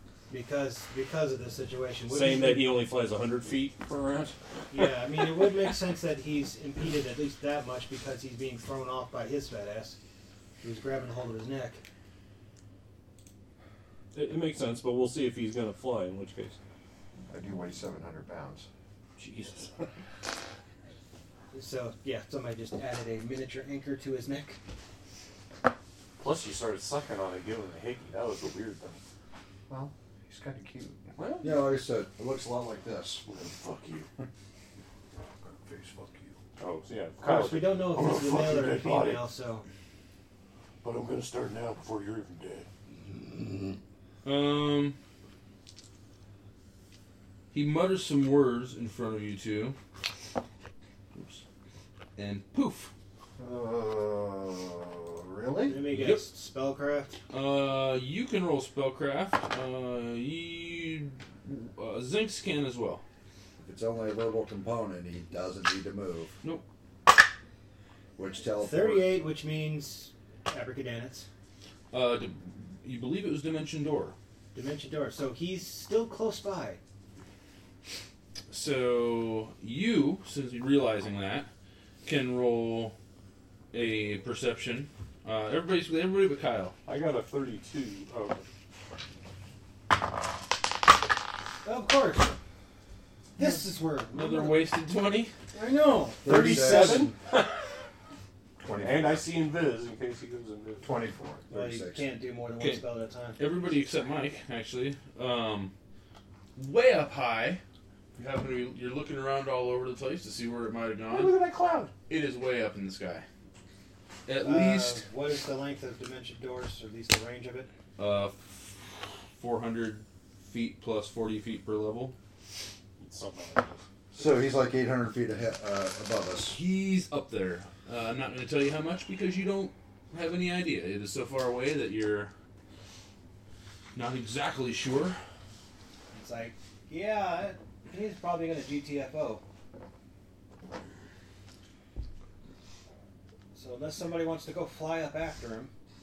because because of the situation. wouldn't saying it- that he only flies 100 feet per round. Yeah, I mean, it would make sense that he's impeded at least that much because he's being thrown off by his fat ass. He was grabbing hold of his neck. It, it makes sense, but we'll see if he's gonna fly. In which case, I do weigh 700 pounds. Jesus. So, yeah, somebody just added a miniature anchor to his neck. Plus, you started sucking on it, giving it a hickey. That was a weird thing. Well, he's kind of cute. Well, Yeah, like I said, it looks a lot like this. fuck you. Face, fuck you. Oh, so yeah. Of course, we don't know if this is a male or a female, so. But I'm gonna start now before you're even dead. Um. He mutters some words in front of you two. Oops. And poof. Uh, really? Let me guess. Yep. Spellcraft. Uh, you can roll spellcraft. Uh, you, uh, Zinx can as well. If it's only a verbal component, he doesn't need to move. Nope. Which teleport. 38, which means Abracadance. Uh, d- you believe it was Dimension Door. Dimension Door. So he's still close by. So you, since you're realizing that, can roll a perception. Uh, everybody's everybody but Kyle. I got a 32. Oh, Of course. This is where. Another wasted twenty. I know. 37? 24. And I see Invis in case he goes Invis. 24. Well, you can't do more than one Okay. spell at a time. Everybody except Mike, actually. Um, way up high. You happen to be, you're looking around all over the place to see where it might have gone. look at that cloud. It is way up in the sky. At Uh, least What is the length of Dimension Doors, or at least the range of it? uh, 400 feet plus 40 feet per level. Something like that. So he's like 800 feet ahead, uh, above us. He's up there. Uh, I'm not going to tell you how much because you don't have any idea. It is so far away that you're not exactly sure. It's like, yeah, he's probably going to GTFO. So unless somebody wants to go fly up after him,